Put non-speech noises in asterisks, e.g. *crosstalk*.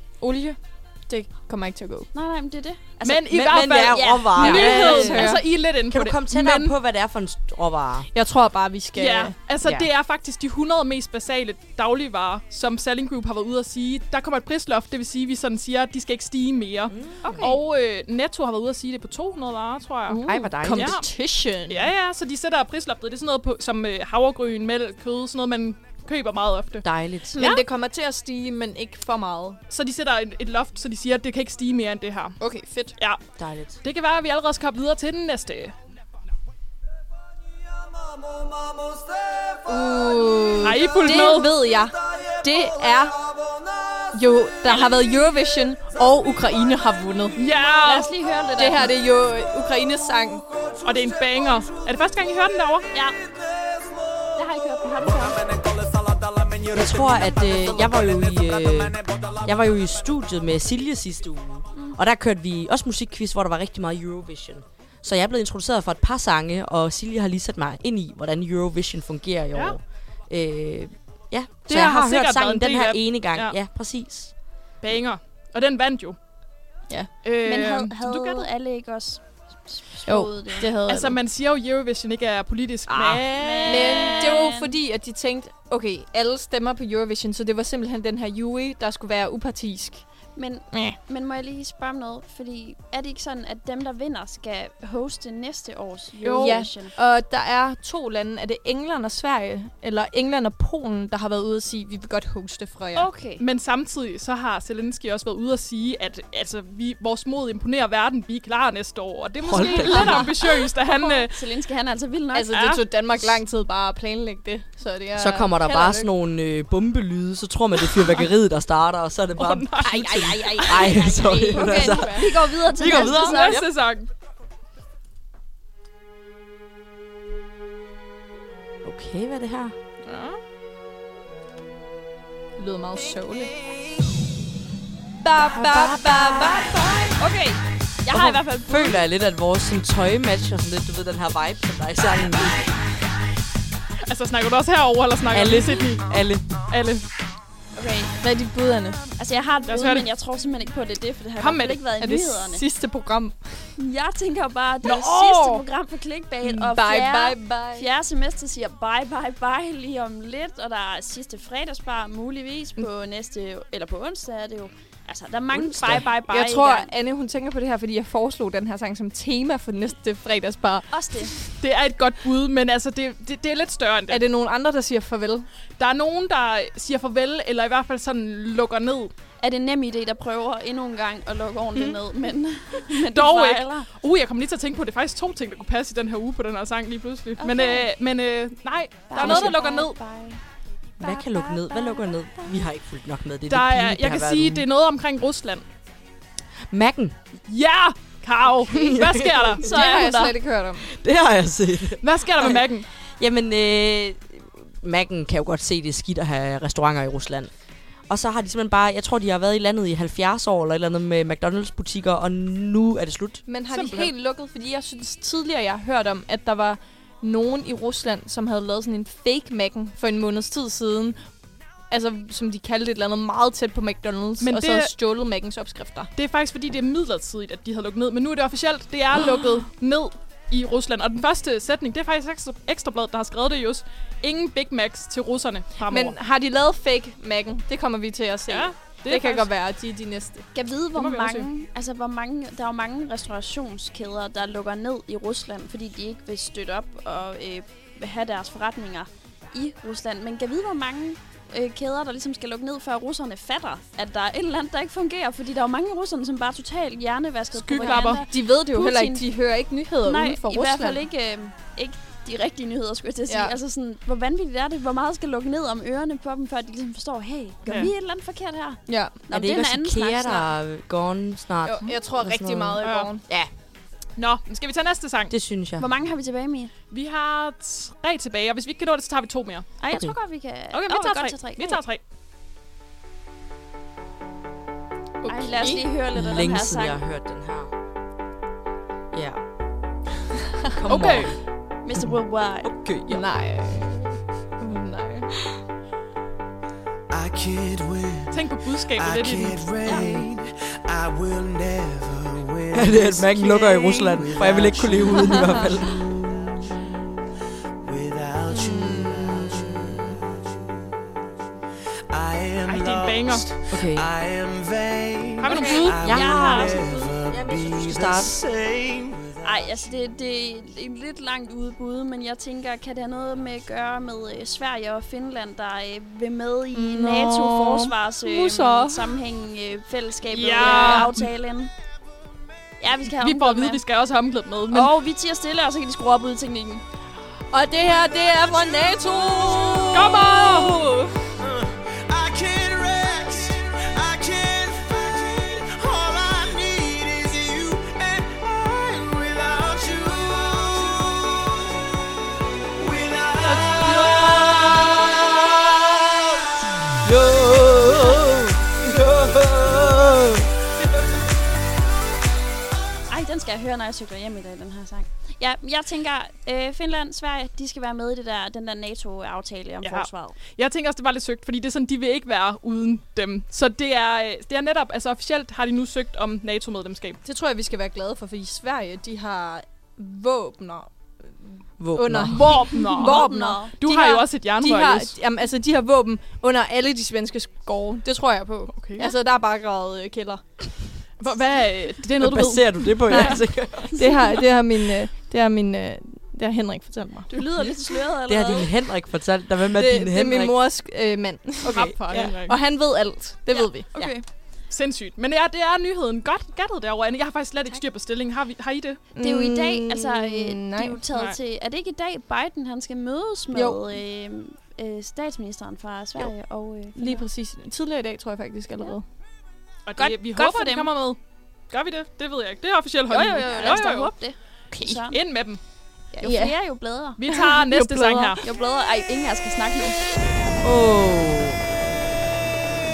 olie, det kommer ikke til at gå. Nej, nej, men det er det. Altså, men i hvert men det fald, er råvarer. nyhed. Ja, ja, ja. Altså, I er lidt Kan inde på du det. komme tættere men, på, hvad det er for en st- råvare? Jeg tror bare, vi skal... Ja, altså ja. det er faktisk de 100 mest basale dagligvarer, som Selling Group har været ude at sige. Der kommer et prisloft, det vil sige, at vi sådan siger, at de skal ikke stige mere. Mm. Okay. Og øh, Netto har været ude at sige det på 200 varer, tror jeg. Ej, hvor dejligt. Ja. Competition. Ja, ja, så de sætter prisloftet. Det er sådan noget på, som øh, havregryn, mælk, kød, sådan noget, man køber meget ofte. Dejligt. Men det kommer til at stige, men ikke for meget. Så de sætter et, et loft, så de siger, at det kan ikke stige mere end det her. Okay, fedt. Ja, Dejligt. det kan være, at vi allerede skal hoppe videre til den næste. Nyere mål Uh, Har I fulgt med? det ved jeg. Det er jo, der har været Eurovision, og Ukraine har vundet. Ja, Lad os lige høre lidt Det af her, det er jo Ukraines sang. og det er en banger. Er det første gang, I hører den derovre? den. Ja. Jeg har ikke hørt den. Har du hørt den? Jeg tror, at øh, jeg var jo i øh, jeg var jo i studiet med Silje sidste uge, Mm. og der kørte vi også musikquiz, hvor der var rigtig meget Eurovision. Så jeg er blevet introduceret for et par sange, og Silje har lige sat mig ind i, hvordan Eurovision fungerer i Ja. år. Øh, ja, så Det jeg har har, sikkert hørt været en sangen den del her af- ene gang. Ja. Ja, ja præcis. Banger. Og den vandt jo. Ja. Øh, Men havde, så du gættede? havde alle ikke også Jo, spået det? det havde Altså, man siger jo, at Eurovision ikke er politisk. Ah. Men... Men det var jo fordi, at de tænkte, okay, alle stemmer på Eurovision, så det var simpelthen den her jury, der skulle være upartisk. Men, Ja. men må jeg lige spørge om noget? Fordi er det ikke sådan, at dem, der vinder, skal hoste næste års Jo. Ja. Eurovision? Og der er to lande, er det England og Sverige, eller England og Polen, der har været ude og sige, vi vil godt hoste fra jer. Okay. Men samtidig så har Zelensky også været ude og sige, at altså, vi, vores mod imponerer verden, vi er klar næste år. Og det er Hold måske da lidt ambitiøst, at han... Øh, Zelensky, han er altså vild nok. Altså, Ja. det tog Danmark lang tid bare at planlægge det, så det er... Så kommer der heller bare ikke. sådan nogle øh, bombelyde, så tror man, det er fyrværkeriet, der starter, og så er det bare... nej. Ej, ej, ej, ej, ej, sorry. men okay, altså. vi går videre til Vi går næste videre. sang. Næste sang. Okay, hvad er det her? Det lyder meget sørgeligt. Ba, ba, ba, ba. Okay, jeg har i hvert fald... Føler jeg lidt, at vores sådan, tøj matcher sådan lidt, du ved, den her vibe, som der er i sangen. Altså, snakker du også herover eller snakker Alle. du lidt i Alle. alle? Okay, Hvad er de buderne? altså jeg har et Lad os bud, høre det. men jeg tror simpelthen ikke på, at det er det, for det har i Kom hvert med fald det. ikke været i Er det nyhederne. sidste program? Jeg tænker jo bare, at det er Nå! sidste program for Clickbait, og Mm, bye, fjerde, bye, bye. fjerde semester siger bye, bye, bye lige om lidt, og der er sidste fredagsbar muligvis Mm. på næste, eller på onsdag er det jo. Altså, der er mange Onsdag? bye, bye, bye Jeg i tror, gang. Anne, hun tænker på det her, fordi jeg foreslog den her sang som tema for næste fredagsbar. Også det. Det er et godt bud, men altså, det, det, det er lidt større end det. Er det nogen andre, der siger farvel? Der er nogen, der siger farvel, eller i hvert fald sådan lukker ned. Er det en nem idé, der prøver endnu en gang at lukke Mm. ordentligt *laughs* ned, men, men det *laughs* Dog ikke. fejler. Uh, jeg kom lige til at tænke på, at det er faktisk to ting, der kunne passe i den her uge på den her sang lige pludselig. Okay. Men, øh, men øh, nej, der er noget, der lukker ned. Bye. Hvad kan lukke ned? Hvad lukker ned? Vi har ikke fulgt nok med. Det er Der det er, pinligt, jeg har kan været sige, ude. det er noget omkring Rusland. Mac'en. Ja! Kav! Hvad sker *laughs* der? Så Så det er har hun jeg der. slet ikke hørt om. Det har jeg set. Hvad sker der med Mac'en? Jamen, øh, Mac'en kan jo godt se, det er skidt at have restauranter i Rusland. Og så har de simpelthen bare, jeg tror, de har været i landet i 70 år eller et eller andet med McDonald's-butikker, og nu er det slut. Men har de Simpelthen. helt lukket? Fordi jeg synes tidligere, jeg har hørt om, at der var nogen i Rusland, som havde lavet sådan en fake Mac'en for en måneds tid siden. Altså, som de kaldte et eller andet meget tæt på McDonald's, Men Men og det... så det- havde stjålet Mac'ens opskrifter. Det er faktisk, fordi det er midlertidigt, at de har lukket ned. Men nu er det officielt. Det er lukket ned i Rusland. Og den første sætning, det er faktisk Ekstra- Ekstrabladet, der har skrevet det, just. Ingen Big Macs til russerne fremover. Men har de lavet fake Mac'en? Det kommer vi til at se. ja, Ja, det, det, er det kan faktisk- godt være, at de er de næste. Jeg ved, hvor må vi mange, altså, hvor mange, der er jo mange restaurationskæder, der lukker ned i Rusland, fordi de ikke vil støtte op og øh, vil have deres forretninger i Rusland. Men kan vide, hvor mange øh, kæder, der ligesom skal lukke ned, før russerne fatter, at der er et eller andet, der ikke fungerer. Fordi der er jo mange af russerne, som bare er totalt hjernevasket Skyklapper. De ved det jo Putin. Putin. heller ikke. De hører ikke nyheder Nej, uden for i hvert Rusland. fald ikke, øh, ikke de rigtige nyheder, skulle jeg til at sige. Ja. Altså sådan, hvor vanvittigt er det? Hvor meget skal lukke ned om ørerne på dem, før de ligesom forstår, hey, gør Ja. vi et eller andet forkert her? Nå, Ja. er men det ikke en også anden Ikea, snak der snart. er gone snart? Jo, jeg tror Eller sådan noget. rigtig meget i Ja. morgen. Nå, men skal vi tage næste sang? Det synes jeg. Hvor mange har vi tilbage, Mie? Vi har tre tilbage, og hvis vi ikke kan nå det, så tager vi to mere. Ej, jeg Okay. tror godt, vi kan... Okay, Åh, vi, tager godt tre. til vi tager tre. Ej, lad os lige høre lidt af den Længe her siden, sang. jeg har hørt den her. Ja. Kom Okay. Mr. Worldwide. Okay, ja. Nej. Nej. I can't win, Tænk på budskabet I lidt i den. can't rain, I will never win. Ja, *laughs* det er, at mærken lukker i Rusland, for jeg vil ikke kunne leve uden i hvert fald. Without you, I am Ej, det er en banger. lost. Okay. I am vain. Har vi nogle bud? I Jeg will har også never Jamen, jeg synes, du be skal the starte. same. Ej, altså det, det er en lidt langt udbud, men jeg tænker, kan det have noget med at gøre med øh, Sverige og Finland, der øh, vil med i Nå. NATO-forsvars Musser. øh, sammenhæng, øh, fællesskabet Ja. ja. øh, aftalen? Ja, vi skal have Vi får at omkvædet vide, at vi med. skal også have omklædt med. Men Og vi tiger stille, og så kan de skrue op ud i teknikken. Og det her, det er fra NATO! Kom on! I can rest, I can fight. All I need is you and I. Without you, without you, Ej, den skal jeg høre, når jeg cykler hjem i dag, den her sang. Ja, jeg tænker, øh, Finland, Sverige, de skal være med i det der, den der NATO-aftale om ja. Ja. forsvaret. Jeg tænker også, det var lidt søgt, fordi det er sådan, de vil ikke være uden dem. Så det er, øh, det er netop, altså officielt har de nu søgt om NATO-medlemskab. Det tror jeg, vi skal være glade for, fordi Sverige, de har våbner. Våbner. Under. Våbner. *laughs* Våbner. Du de har jo også et de jernrør, har, Jess. jamen, altså, de har våben under alle de svenske skove. Det tror jeg på. Okay. Ja. Altså, der er bare gravet øh, *laughs* kælder. Hvor- Hvad, øh, det er Hvad noget, du ved. baserer du det på? Jeg er sikker. Det har, det har min... Øh, det har min øh, det har Henrik fortalt mig. Du lyder lidt sløret Det har allerede. din Henrik fortalt dig. Hvem er det, din det er Henrik? min mors øh, mand. Okay. For, ja. Og han ved alt. Det ja. ved vi. Okay. Sindssygt. Men ja, det er nyheden. Godt gættet derovre, Anne. Jeg har faktisk slet ikke styr på stillingen. Har, vi, har I det? Det er jo i dag, altså, øh, det Mm, nej. er jo taget Nej. til... Er det ikke i dag, Biden han skal mødes med Jo. øh, øh, statsministeren fra Sverige jo. og... Øh, Lige Finland? præcis. Tidligere i dag, tror jeg faktisk allerede. Og Godt- det, vi godt håber, for de dem. kommer med. Gør vi det? Det ved jeg ikke. Det er officielt jo, holdning. jo, jo, lad os da håbe det. Okay. Sådan. Ind med dem. Jo Ja. flere, jo bedre. Vi *laughs* tager næste sang her. Jo bedre. Ej, ingen af jer skal snakke nu. Oh.